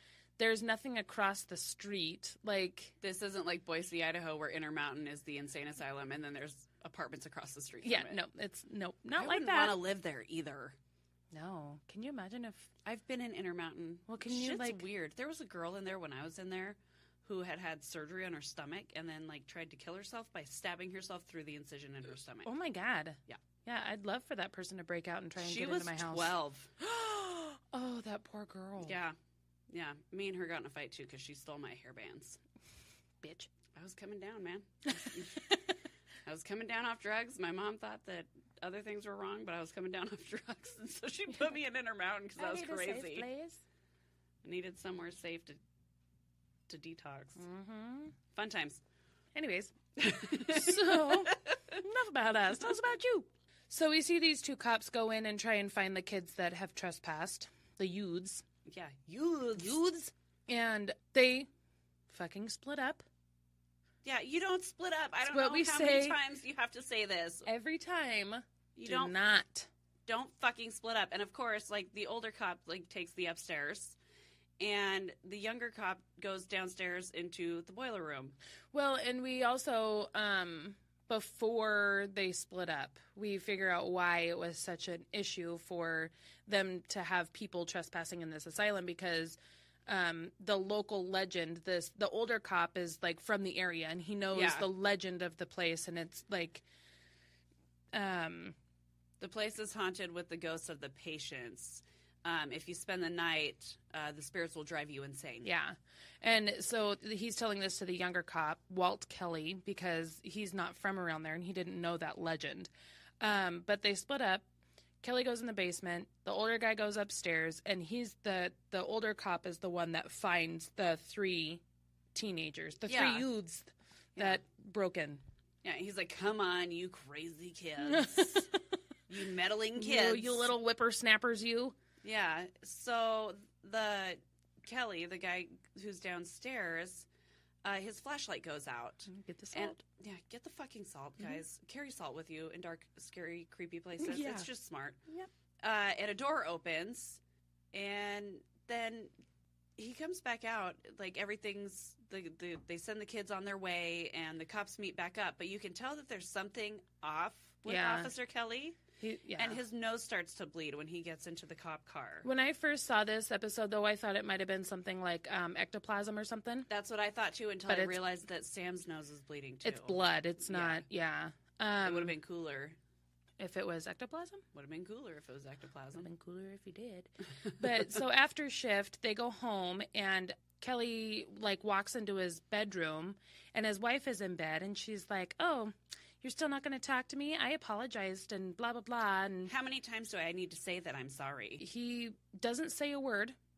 There's nothing across the street. Like, this isn't like Boise, Idaho, where Intermountain is the insane asylum, and then there's apartments across the street. yeah, it. no, it's no, not like that. I wouldn't that. want to live there either. No, can you imagine if? I've been in Intermountain. Well, can you, Shit's like- weird? There was a girl in there when I was in there who had had surgery on her stomach and then like tried to kill herself by stabbing herself through the incision in her stomach. Oh my god. Yeah. Yeah, I'd love for that person to break out and try and she get into my house. twelve. oh, that poor girl. Yeah, yeah. Me and her got in a fight too because she stole my hair bands. bitch. I was coming down, man. I was coming down off drugs. My mom thought that other things were wrong, but I was coming down off drugs, and so she put me in Intermountain because I, was crazy. I needed somewhere safe to to detox. Mm-hmm. Fun times. Anyways, so enough about us. Tell us about you. So we see these two cops go in and try and find the kids that have trespassed, the youths, yeah, youths. youths, and they fucking split up Yeah, you don't split up. I don't know how say. many times you have to say this. every time. You do don't not. don't fucking split up. And of course, like the older cop like takes the upstairs, and the younger cop goes downstairs into the boiler room. Well, and we also, um, before they split up, we figure out why it was such an issue for them to have people trespassing in this asylum because um, the local legend, this the older cop is like from the area and he knows Yeah. the legend of the place, and it's like, um, The place is haunted with the ghosts of the patients. Um, if you spend the night, uh, the spirits will drive you insane. Yeah. And so he's telling this to the younger cop, Walt Kelly, because he's not from around there and he didn't know that legend. Um, but they split up. Kelly goes in the basement. The older guy goes upstairs, and he's the the older cop is the one that finds the three teenagers, the Yeah. three youths that broke in. Yeah, he's like, "Come on, you crazy kids, you meddling You, kids, you little whippersnappers, you. Yeah. So the Kelly, the guy who's downstairs, uh, his flashlight goes out. Get the And salt. yeah, get the fucking salt, guys. Carry salt with you in dark, scary, creepy places. Yeah. It's just smart. Yep. Uh, and a door opens, and then he comes back out. Like everything's the, the they send the kids on their way, and the cops meet back up. But you can tell that there's something off with Yeah. Officer Kelly, He, yeah. and his nose starts to bleed when he gets into the cop car. when I first saw this episode, though, I thought it might have been something like um, ectoplasm or something. That's what I thought too until But I realized that Sam's nose is bleeding too. It's blood. It's not. Yeah. It Um, would have been cooler. If it was ectoplasm, would have been cooler if it was ectoplasm. Would have been cooler if he did. but so after shift, they go home and Kelly like walks into his bedroom and his wife is in bed and she's like, "Oh, you're still not going to talk to me? I apologized and blah blah blah." And How many times do I need to say that I'm sorry? he doesn't say a word.